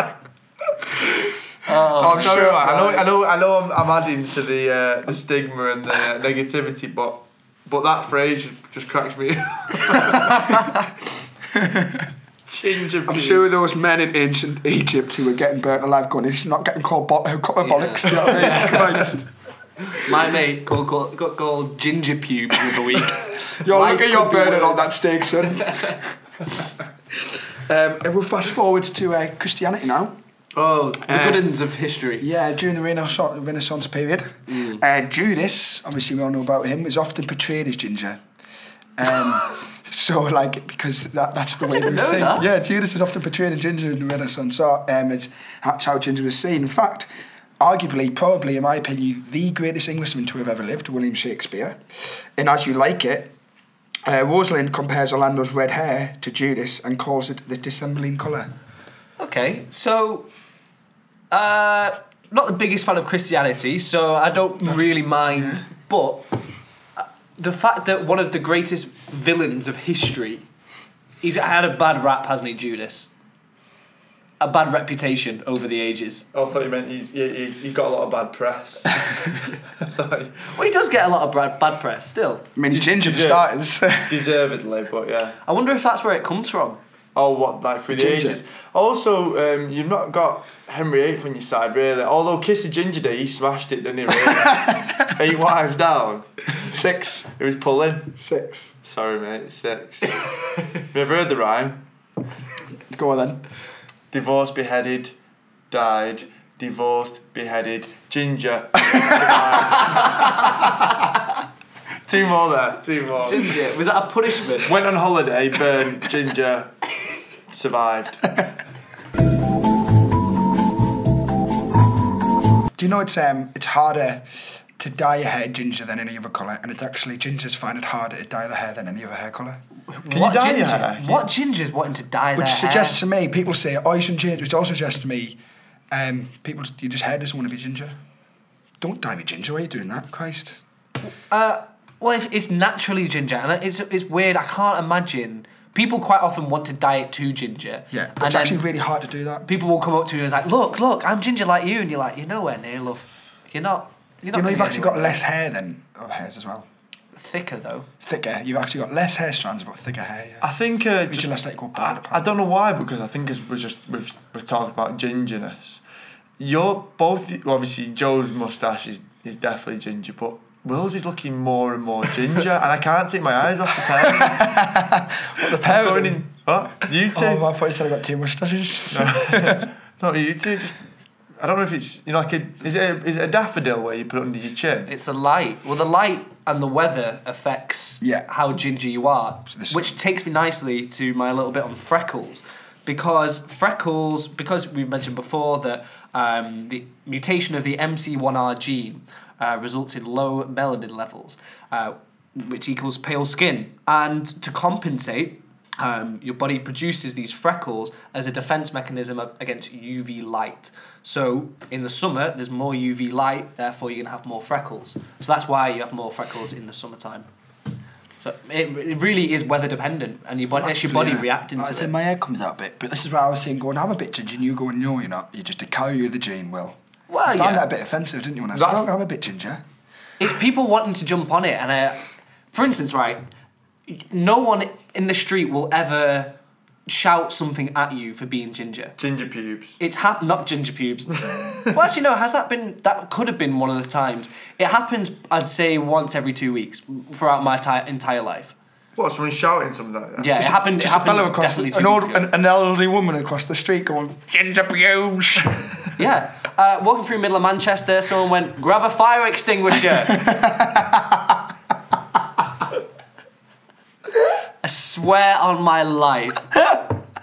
I'm Sorry, sure. right, I know, I know, I know. I'm, I'm adding to the uh, the stigma and the negativity, but but that phrase just cracks me. Ginger. I'm pubes. sure those men in ancient Egypt who were getting burnt alive going, it's not getting called bo- copper bollocks. You know what I mean? Christ. My mate got called, got called ginger pubes the other week. You're Life looking, you're could be burning on that worse. steak, son. um, and we'll fast forward to uh, Christianity now. Oh, the Uh, good ends of history. Yeah, during the Renaissance, Renaissance period, uh, Judas, obviously we all know about him, was often portrayed as ginger. Um, so, like, because that, that's the way we didn't were know seen. that. Yeah, Judas is often portrayed as ginger in the Renaissance art. Um, it's, that's how ginger was seen. In fact, arguably, probably, in my opinion, the greatest Englishman to have ever lived, William Shakespeare. And As You Like It, uh, Rosalind compares Orlando's red hair to Judas and calls it the dissembling colour. Okay, so uh, not the biggest fan of Christianity, so I don't really mind. But uh, the fact that one of the greatest villains of history, he's had a bad rap, hasn't he, Judas? A bad reputation over the ages. Oh, I thought you meant you, you, you, you got a lot of bad press. I thought you- Well, he does get a lot of bad, bad press still. I mean, he's ginger for Yeah. starters. Deservedly, but yeah. I wonder if that's where it comes from. Oh, what like through the Ginger. ages. Also, um, you've not got Henry VIII on your side, really. Although Kiss of Ginger Day, he smashed it, didn't he? Really? Eight wives down. Six. It was pulling. Six. Sorry, mate. Six. Never heard the rhyme. Go on then. Divorced, beheaded, died. Divorced, beheaded, ginger. died. two more there. Two more. Ginger, was that a punishment? Went on holiday, burned ginger, survived. Do you know it's um it's harder to dye your hair ginger than any other colour, and it's actually gingers find it harder to dye their hair than any other hair colour. Can what you dye ginger? your hair? What ginger's wanting to dye Which their suggests hair? to me, people say, "Oh, you shouldn't change." Which also suggests to me, um, people, you just hair doesn't want to be ginger. Don't dye me ginger. Why are you doing that, Christ? Uh, well, if it's naturally ginger, and it's it's weird. I can't imagine. People quite often want to dye it to ginger. Yeah, and it's then actually really hard to do that. people will come up to you and it's like, "Look, look, I'm ginger like you," and you're like, "You're nowhere near, love. You're not. You're not." Do you know you've gonna actually get got less hair than other hairs as well? anywhere." thicker though. Thicker. You've actually got less hair strands, but thicker hair. Yeah. I think uh, Which just- unless they go bad, I, I don't know why because I think it's, we're just we've, we're talking about gingerness. You're both well, obviously Joe's mustache is, is definitely ginger, but Will's is looking more and more ginger, and I can't take my eyes off the pair. what the pair going in? What you two? Oh, I thought you said I got two mustaches. no, you two. Just I don't know if it's you know like a is it a, is it a daffodil where you put it under your chin? It's the light. Well, the light and the weather affects Yeah. how ginger you are, this- which takes me nicely to my little bit on freckles, because freckles, because we've mentioned before that um, the mutation of the MC1R gene uh, results in low melanin levels, uh, which equals pale skin, and to compensate. Um, your body produces these freckles as a defense mechanism a- against UV light. So in the summer, there's more UV light, therefore you're gonna have more freckles. So that's why you have more freckles in the summertime. So it, it really is weather dependent, and your body, it's your body Yeah. reacting Like I to said, it. my hair comes out a bit, but this is where I was saying, going, I'm a bit ginger, and you going, no, you're not. You're just a carrier of the gene, Will. Well, I found yeah. that a bit offensive, didn't you? When I said, That's- "Oh, I'm a bit ginger. It's people wanting to jump on it, and uh, for instance, right, no one in the street will ever shout something at you for being ginger. Ginger pubes. It's hap- not ginger pubes. well, actually, no. Has that been? That could have been one of the times. It happens. I'd say once every two weeks throughout my ti- entire life. What someone shouting something like that? Yeah, it happened. Just it a happened fellow across definitely two an, old, weeks ago. an, an elderly woman across the street going, ginger pubes. Yeah. Uh, walking through middle of Manchester, someone went, grab a fire extinguisher. I swear on my life.